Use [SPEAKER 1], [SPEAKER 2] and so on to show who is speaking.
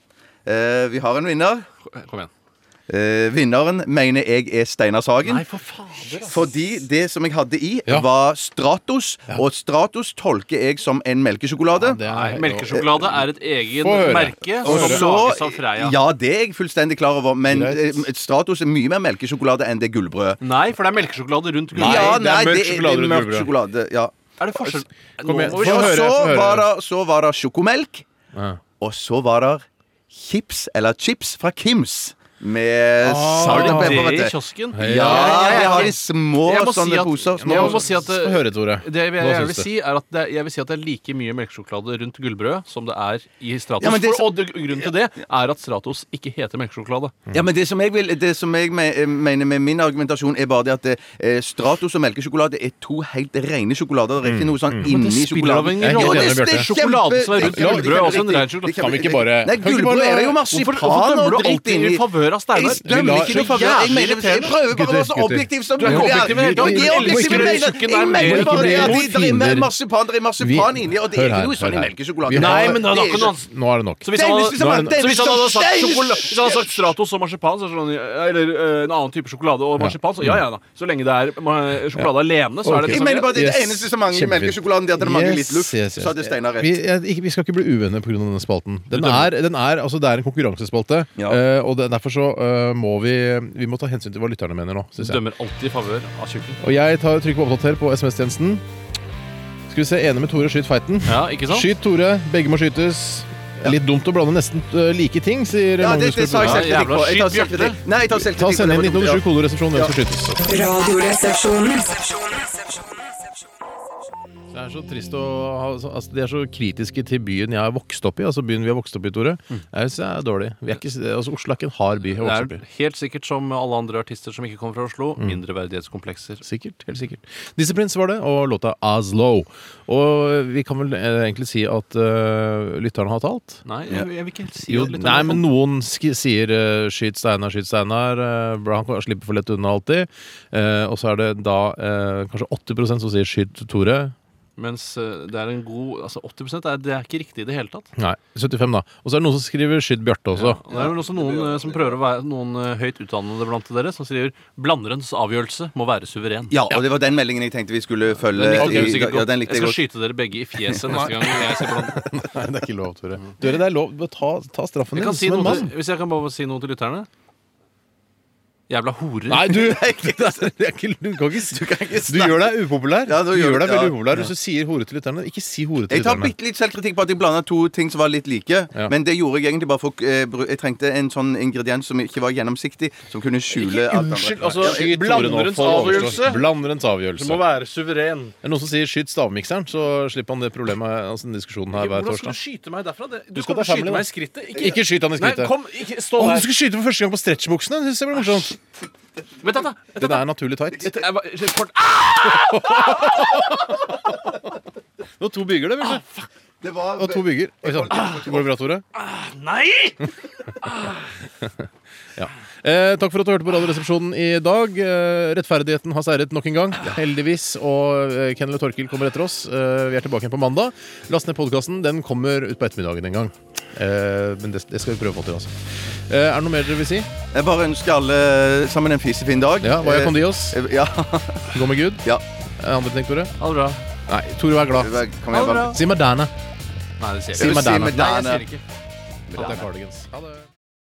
[SPEAKER 1] Eh, vi har en vinner.
[SPEAKER 2] Kom igjen.
[SPEAKER 1] Eh, vinneren mener jeg er Steinar Sagen.
[SPEAKER 2] Nei, for fader, ass.
[SPEAKER 1] Fordi det som jeg hadde i,
[SPEAKER 3] Ja.
[SPEAKER 1] var Stratos. Og Stratos tolker jeg som en melkesjokolade.
[SPEAKER 3] Det
[SPEAKER 2] Nei,
[SPEAKER 3] er
[SPEAKER 2] melkesjokolade er et eget
[SPEAKER 3] Få høre.
[SPEAKER 2] merke
[SPEAKER 1] Og
[SPEAKER 2] som lages av
[SPEAKER 1] så,
[SPEAKER 2] Freia.
[SPEAKER 1] ja, det er jeg fullstendig klar over, men
[SPEAKER 3] Greit.
[SPEAKER 1] eh, Stratos er mye mer melkesjokolade enn det gullbrødet.
[SPEAKER 2] Nei, for det er melkesjokolade rundt gullbrød.
[SPEAKER 1] ja,
[SPEAKER 3] det er mørk sjokolade rundt
[SPEAKER 1] mørk
[SPEAKER 3] gullbrød.
[SPEAKER 1] sjokolade. Ja.
[SPEAKER 2] Er det forskjell
[SPEAKER 3] Kom igjen.
[SPEAKER 2] Nå må vi-
[SPEAKER 3] Få
[SPEAKER 1] Og
[SPEAKER 3] høre,
[SPEAKER 1] så
[SPEAKER 3] få høre.
[SPEAKER 1] var, det, så var det sjokomelk,
[SPEAKER 3] Ja.
[SPEAKER 1] og så var det chips, eller chips fra Kims. Med
[SPEAKER 3] Ah,
[SPEAKER 2] Har
[SPEAKER 1] salt
[SPEAKER 2] de
[SPEAKER 1] og pepper.
[SPEAKER 2] det i
[SPEAKER 1] vet du.
[SPEAKER 2] kiosken?
[SPEAKER 1] Ja, det har de
[SPEAKER 2] jeg,
[SPEAKER 1] små
[SPEAKER 2] Jeg må si
[SPEAKER 1] sånne
[SPEAKER 2] at-
[SPEAKER 1] poser.
[SPEAKER 2] jeg
[SPEAKER 1] Små
[SPEAKER 2] må
[SPEAKER 1] poser.
[SPEAKER 2] si at,
[SPEAKER 3] Få høre, Tore.
[SPEAKER 1] eh,
[SPEAKER 2] det jeg, jeg,
[SPEAKER 3] Hva
[SPEAKER 2] vil
[SPEAKER 3] syns
[SPEAKER 2] si er at det, jeg vil si at det er like mye melkesjokolade rundt gullbrød som det er i Stratos.
[SPEAKER 1] Ja, men det
[SPEAKER 2] for,
[SPEAKER 1] som-
[SPEAKER 2] og det, grunnen til det er at Stratos ikke heter melkesjokolade.
[SPEAKER 1] Ja, men Det som jeg, vil, det som jeg me- eh, mener med min argumentasjon, er bare det at eh, Stratos og melkesjokolade er to helt rene sjokolader.
[SPEAKER 3] Mm,
[SPEAKER 1] Det er ikke noe sånn inni
[SPEAKER 2] spiller av en
[SPEAKER 1] sjokoladen. Jo,
[SPEAKER 2] rolle.
[SPEAKER 3] Jeg er enig
[SPEAKER 1] det
[SPEAKER 3] med
[SPEAKER 1] det er
[SPEAKER 2] Bjarte. Sjokoladen som er rundt
[SPEAKER 1] kjempe-
[SPEAKER 2] gullbrød er også en
[SPEAKER 1] Riktig,
[SPEAKER 2] ren sjokolade.
[SPEAKER 1] riktig,
[SPEAKER 3] Kan vi ikke bare-
[SPEAKER 1] riktig.
[SPEAKER 3] kan
[SPEAKER 1] Nei,
[SPEAKER 3] vi ikke
[SPEAKER 1] gullbrød
[SPEAKER 3] bare-
[SPEAKER 1] er jo
[SPEAKER 2] Hvorfor,
[SPEAKER 1] marsipan
[SPEAKER 2] hvorfor dømmer du
[SPEAKER 1] og dritt
[SPEAKER 2] alltid
[SPEAKER 1] inni.
[SPEAKER 2] i favør av Steinar?
[SPEAKER 1] Jeg dømmer
[SPEAKER 3] lar-
[SPEAKER 1] ikke noe favør. Jeg, mener, jeg prøver bare å være så
[SPEAKER 3] Gutter,
[SPEAKER 1] objektiv som
[SPEAKER 2] Du er ikke
[SPEAKER 1] mulig her.
[SPEAKER 2] objektiv i det hele tatt.
[SPEAKER 1] Jeg er objektiv i det hele tatt. Jeg mener bare det at det er mer marsipan, det er marsipan inni, og det er ikke noe sånn i melkesjokolade.
[SPEAKER 3] Vi har-
[SPEAKER 2] Nei, men det er nok en annen-
[SPEAKER 3] Nå er det nok.
[SPEAKER 2] Så hvis
[SPEAKER 1] Det er
[SPEAKER 2] han
[SPEAKER 1] liksom-
[SPEAKER 2] hadde,
[SPEAKER 3] nå er det-
[SPEAKER 2] så hvis han hadde sagt,
[SPEAKER 1] det er liksom-
[SPEAKER 2] sjokola- hvis han hadde sagt Stratos og marsipan, så er det sånn, eller eh, en annen type sjokolade og marsipan, så ja ja da. Så lenge det er eh, sjokolade alene, så er det
[SPEAKER 3] Ok.
[SPEAKER 1] Jeg
[SPEAKER 2] liksom
[SPEAKER 1] mener bare at det er det
[SPEAKER 3] Yes.
[SPEAKER 1] eneste som mangler i
[SPEAKER 3] Kjempefint.
[SPEAKER 1] melkesjokoladen, det er at det mangler litt luft.
[SPEAKER 3] Yes, yes, yes.
[SPEAKER 1] Så hadde Steinar rett.
[SPEAKER 3] Vi, jeg, ikke, vi skal ikke bli uvenner pga. denne spalten. Den er, den er, altså, det er en konkurransespalte,
[SPEAKER 1] Ja.
[SPEAKER 3] eh, og det, derfor så eh, må vi Vi må ta hensyn til hva lytterne mener nå. Synes jeg.
[SPEAKER 2] Dømmer alltid i favør av tjukken.
[SPEAKER 3] Og jeg tar trykk på oppdater på SMS-tjenesten. Skal vi se, Enig med Tore, skyt feiten.
[SPEAKER 2] Ja, ikke sant?
[SPEAKER 3] Skyt Tore, begge må skytes. Litt dumt å blande nesten eh, like ting, sier
[SPEAKER 1] Ja, det,
[SPEAKER 3] Magnus.
[SPEAKER 1] det sa jeg
[SPEAKER 2] Ja,
[SPEAKER 1] selvkritikk
[SPEAKER 2] jævla
[SPEAKER 1] på. Jeg tar
[SPEAKER 2] skyt, Bjarte.
[SPEAKER 1] selvkritikk. Nei, jeg tar selvkritikk.
[SPEAKER 3] Ta
[SPEAKER 1] på
[SPEAKER 3] Send inn
[SPEAKER 1] det.
[SPEAKER 3] 1987 koderesepsjon, hvem som skytes.
[SPEAKER 4] Radioresepsjonen.
[SPEAKER 3] Det er så trist å ha så- altså, De er så kritiske til byen jeg har vokst opp i. Altså byen vi har vokst opp i, Tore. Jeg synes jeg er dårlig. Vi er ikke, altså, Oslo er ikke en hard by. å
[SPEAKER 2] Det
[SPEAKER 3] vokse opp i.
[SPEAKER 2] er helt sikkert som alle andre artister som ikke kommer fra Oslo, mindreverdighetskomplekser.
[SPEAKER 3] Sikkert, helt sikkert. Disciplines var det, og låta Aslo. Og vi kan vel eh, egentlig si at eh, lytterne har talt.
[SPEAKER 2] Nei, jeg, jeg vil ikke helt si
[SPEAKER 3] Jo,
[SPEAKER 2] det litt
[SPEAKER 3] nei,
[SPEAKER 2] om
[SPEAKER 3] men
[SPEAKER 2] det.
[SPEAKER 3] noen sk sier eh, 'skyt Steinar, skyt Steinar'. eh, bra, han kan- slipper for lett unna alltid. Eh, og så er det da eh, kanskje 80 som sier 'skyt Tore'.
[SPEAKER 2] Mens eh, det er en god Altså 80 er, det er ikke riktig i det hele tatt.
[SPEAKER 3] Nei, 75, da. Og så er det noen som skriver 'skyt Bjarte' også.
[SPEAKER 2] Og Det er vel også noen eh, som prøver å være noen eh, høyt utdannede blant dere, som sier blanderens avgjørelse må være suveren.
[SPEAKER 1] Ja, og det var den meldingen jeg tenkte vi skulle følge.
[SPEAKER 2] Den likte
[SPEAKER 1] i-
[SPEAKER 2] du sikkert
[SPEAKER 1] ja,
[SPEAKER 2] godt.
[SPEAKER 1] den
[SPEAKER 2] Jeg
[SPEAKER 1] likte jeg
[SPEAKER 2] skal
[SPEAKER 1] godt.
[SPEAKER 2] skyte dere begge i fjeset neste gang jeg ser blander.
[SPEAKER 3] Nei, det er ikke lov, Tore. Tore, det er lov. Ta, ta straffen
[SPEAKER 2] Jeg
[SPEAKER 3] din
[SPEAKER 2] kan si
[SPEAKER 3] som en
[SPEAKER 2] noe til,
[SPEAKER 3] mann.
[SPEAKER 2] hvis jeg kan bare si noe til lytterne? Jævla horer.
[SPEAKER 3] Nei, du, det er ikke, det er ikke, du kan ikke si- Du
[SPEAKER 1] snakke-
[SPEAKER 3] gjør deg upopulær.
[SPEAKER 1] Ja,
[SPEAKER 3] du
[SPEAKER 1] nå gjør
[SPEAKER 3] gjør deg
[SPEAKER 1] du-
[SPEAKER 3] veldig
[SPEAKER 1] ja.
[SPEAKER 3] upopulær Hvis du sier hore til lytterne. Ikke si hore til
[SPEAKER 1] Jeg tar
[SPEAKER 3] lytterne.
[SPEAKER 1] bitte litt selvkritikk på at jeg blanda to ting som var litt like.
[SPEAKER 3] Ja.
[SPEAKER 1] Men det gjorde jeg egentlig bare for eh, bru- Jeg trengte en sånn ingrediens som ikke var gjennomsiktig, som kunne skjule alt annet.
[SPEAKER 2] unnskyld, altså,
[SPEAKER 1] Ja, jeg-
[SPEAKER 2] skyt Blanderens avgjørelse.
[SPEAKER 3] Blanderens avgjørelse.
[SPEAKER 2] være suveren.
[SPEAKER 3] Er det noen som sier 'skyt stavmikseren', så slipper han det problemet altså, den diskusjonen her hver
[SPEAKER 2] Hvordan skal du
[SPEAKER 3] torsdag.
[SPEAKER 2] skyte meg derfra? Det-
[SPEAKER 3] skal
[SPEAKER 2] Du skal
[SPEAKER 3] ta
[SPEAKER 2] jo skyte
[SPEAKER 3] family, da.
[SPEAKER 2] meg i skrittet.
[SPEAKER 3] Ikke skyt han i
[SPEAKER 2] Nei,
[SPEAKER 3] skrittet.
[SPEAKER 2] kom, ikke, stå
[SPEAKER 3] Å, du
[SPEAKER 2] der.
[SPEAKER 3] skal skyte for første gang på stretchbuksene! Det synes jeg blir morsomt.
[SPEAKER 2] Vent, da, da. Vent,
[SPEAKER 3] Den
[SPEAKER 2] da.
[SPEAKER 3] er naturlig tight.
[SPEAKER 2] Jeg var- jeg- kort- Ah!
[SPEAKER 3] Det var to bygger, det. Bjørte.
[SPEAKER 1] Det var
[SPEAKER 3] Det var to bygger. Oi sann. Går det Ah, bra, Tore?
[SPEAKER 2] Nei!
[SPEAKER 3] Eh, takk for at du hørte på Radioresepsjonen i dag. Eh, rettferdigheten har seiret nok en gang, heldigvis. Og eh, Kennel og Torkil kommer etter oss. Eh, vi er tilbake igjen på mandag. Last ned podkasten. Den kommer utpå ettermiddagen en gang. Eh, men det, det skal vi prøve å få til, altså. Eh, er det noe mer dere vil si?
[SPEAKER 1] Jeg bare ønsker alle sammen en fisefin dag.
[SPEAKER 3] Ja, hva gjør
[SPEAKER 1] Eh,
[SPEAKER 3] Kondios?
[SPEAKER 1] eh, Ja.
[SPEAKER 3] Gå med Gud.
[SPEAKER 1] ja.
[SPEAKER 3] Eh, Andre ting, Tore?
[SPEAKER 2] Ha det bra.
[SPEAKER 3] Nei, Tore, vær glad.
[SPEAKER 1] Kom igjen, bare.
[SPEAKER 3] Si Madonna.
[SPEAKER 2] Nei, det sier
[SPEAKER 3] Si
[SPEAKER 2] jeg ikke.
[SPEAKER 3] Madonna.
[SPEAKER 1] Si Madonna.
[SPEAKER 2] Nei, jeg sier det ikke.
[SPEAKER 3] At det er cardigans. Ha det.